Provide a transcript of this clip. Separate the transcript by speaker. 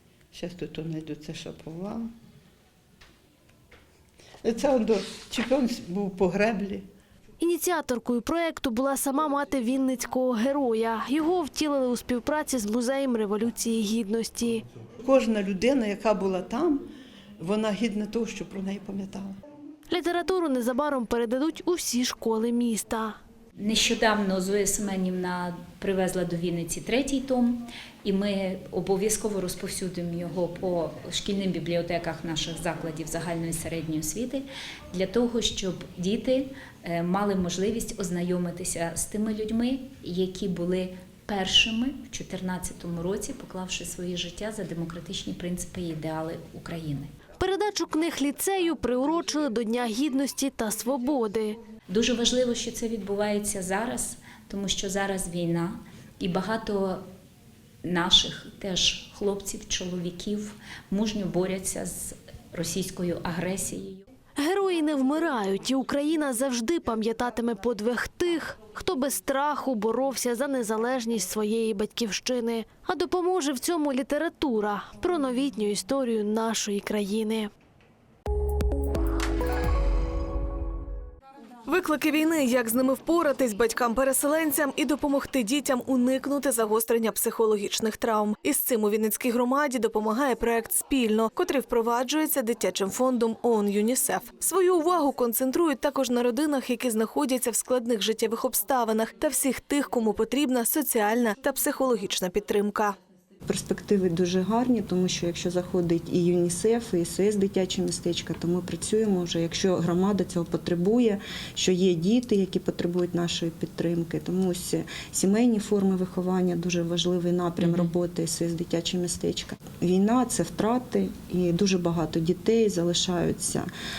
Speaker 1: Зараз тут знайду це шаповал. Це до чемпіон був по греблі.
Speaker 2: Ініціаторкою проекту була сама мати Вінницького героя. Його втілили у співпраці з музеєм Революції Гідності.
Speaker 1: Кожна людина, яка була там, вона гідна того, що про неї пам'ятала.
Speaker 2: Літературу незабаром передадуть усі школи міста.
Speaker 3: Нещодавно Зоя Семенівна привезла до Вінниці третій том, і ми обов'язково розповсюдимо його по шкільним бібліотеках наших закладів загальної середньої освіти для того, щоб діти е, мали можливість ознайомитися з тими людьми, які були першими в 2014 році, поклавши своє життя за демократичні принципи і ідеали України.
Speaker 2: Передачу книг ліцею приурочили до Дня гідності та свободи.
Speaker 3: Дуже важливо, що це відбувається зараз, тому що зараз війна і багато наших теж хлопців, чоловіків мужньо борються з російською агресією.
Speaker 2: Герої не вмирають, і Україна завжди пам'ятатиме подвиг тих, хто без страху боровся за незалежність своєї батьківщини. А допоможе в цьому література про новітню історію нашої країни.
Speaker 4: Виклики війни, як з ними впоратись батькам-переселенцям і допомогти дітям уникнути загострення психологічних травм. Із цим у Вінницькій громаді допомагає проект спільно, котрий впроваджується дитячим фондом ООН ЮНІСЕФ. Свою увагу концентрують також на родинах, які знаходяться в складних життєвих обставинах, та всіх тих, кому потрібна соціальна та психологічна підтримка.
Speaker 5: Перспективи дуже гарні, тому що якщо заходить і ЮНІСЕФ, і СС дитяче містечко, то ми працюємо вже. Якщо громада цього потребує, що є діти, які потребують нашої підтримки, тому ось сімейні форми виховання дуже важливий напрям роботи СС дитяче містечко. Війна це втрати, і дуже багато дітей залишаються,